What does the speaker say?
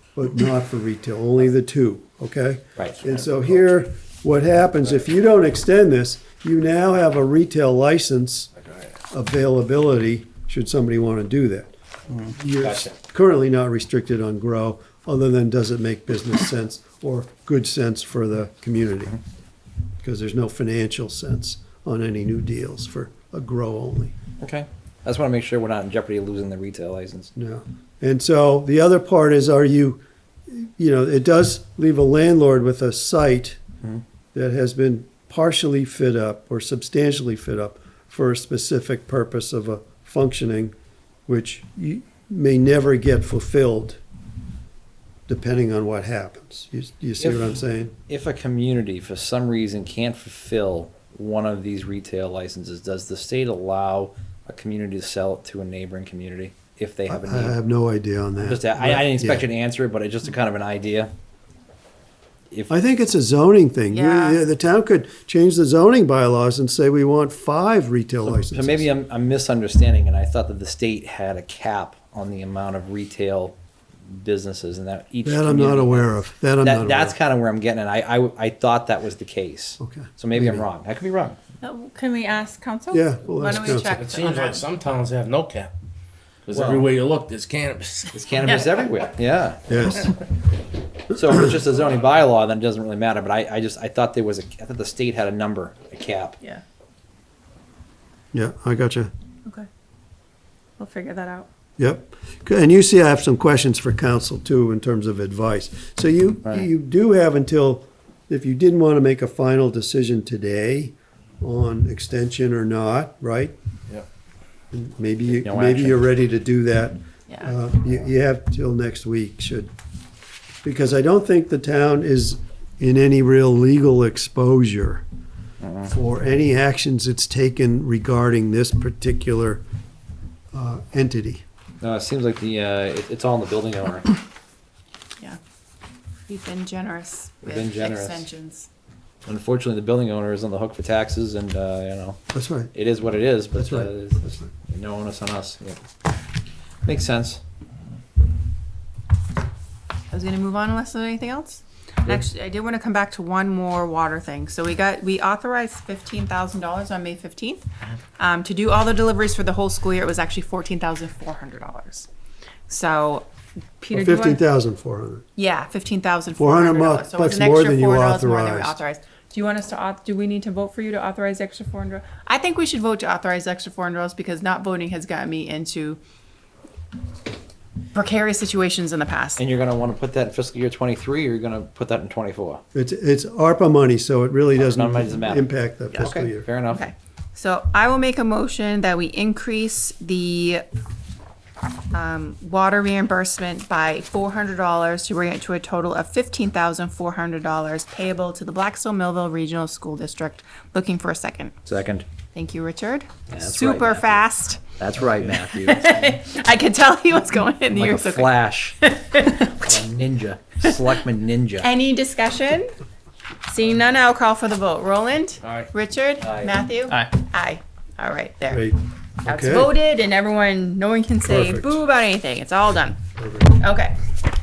but not for retail, only the two, okay? Right. And so here, what happens, if you don't extend this, you now have a retail license availability, should somebody want to do that. You're Gotcha. currently not restricted on grow, other than does it make business sense or good sense for the community? Because there's no financial sense on any new deals for a grow only, Okay. I just want to make sure we're not in jeopardy of losing the retail license. no. And so the other part is, are you, you know, it does leave a landlord with a site Mm-hmm. that has been partially fit up or substantially fit up for a specific purpose of a functioning, which you may never get fulfilled depending on what happens. You, you see what I'm saying? If a community, for some reason, can't fulfill one of these retail licenses, does the state allow a community to sell it to a neighboring community if they I have a I need? have no idea on that. Just, a- I, I didn't expect Uh, Yeah. you to answer it, but it's just a kind of an idea. If I think it's a zoning thing. You- Yeah. The town could change the zoning bylaws and say we want five retail licenses. So maybe I'm, I'm misunderstanding, and I thought that the state had a cap on the amount of retail businesses, and that each. That I'm not community- aware of. That I'm not aware That, that's of. kind of where I'm getting it. I, I, I thought that was the case. Okay. So maybe I'm Maybe. wrong. I could be wrong. Uh, Can we ask council? Yeah, we'll ask Why don't council. we check? It It on seems that? like some towns have no cap. Because Well- everywhere you look, there's cannabis. It's cannabis everywhere. Yeah. Yes. So if it's just a zoning bylaw, then it doesn't really matter. But I, I just, I thought there was a, I thought the state had a number, a cap. Yeah, Yeah, I gotcha. okay. We'll figure that out. Yep. And you see, I have some questions for council too in terms of advice. So you, Right. you do have until, if you didn't want to make a final decision today on extension or not, right? Yep. Maybe, you No maybe action. you're ready to do that. Yeah, Uh, You, you have till next week, should, because I don't think the town is in any real legal exposure Uh-huh. for any actions it's taken regarding this particular uh, entity. No, it seems like the, uh, it, it's all in the building owner. yeah. We've been generous We've been with generous. extensions. Unfortunately, the building owner is on the hook for taxes and, uh, you know, That's right. it is what it is, but. That's right. uh, it's- That's right. No onus on us. Yep. Makes sense. I was gonna move on unless there's anything else. Actually, I did wanna come back to one more water thing. So we got, we authorized fifteen thousand dollars on May fifteenth. Um, to do all the deliveries for the whole school year, it was actually fourteen thousand four hundred dollars. So, Peter, do you want? Fifteen thousand four hundred. Yeah, fifteen thousand four hundred 400 dollars. So bucks it's an more extra than you four dollars more than we authorized. authorized. Do you want us to, auth- do we need to vote for you to authorize the extra four hundred? I think we should vote to authorize the extra four hundred dollars because not voting has gotten me into precarious situations in the past. And you're gonna wanna put that in fiscal year twenty-three, or you're gonna put that in twenty-four? It's, it's ARPA money, so it really doesn't None of it doesn't matter. impact the fiscal Okay, year. fair enough. Okay, so I will make a motion that we increase the um, water reimbursement by four hundred dollars to bring it to a total of fifteen thousand four hundred dollars payable to the Blackstone Millville Regional School District. Looking for a second. Second. Thank you, Richard. That's Super right, Matthew. fast. That's right, Matthew. I could tell he was going in the Like a ears. Okay. flash. Like a Ninja, selectman ninja. Any discussion? Seeing none, I'll call for the vote. Roland? Aye. Richard? Aye. Matthew? Aye. Aye. All right, there. Great. That's Okay. voted and everyone, no one can say Perfect. boo about anything. It's all done. Okay.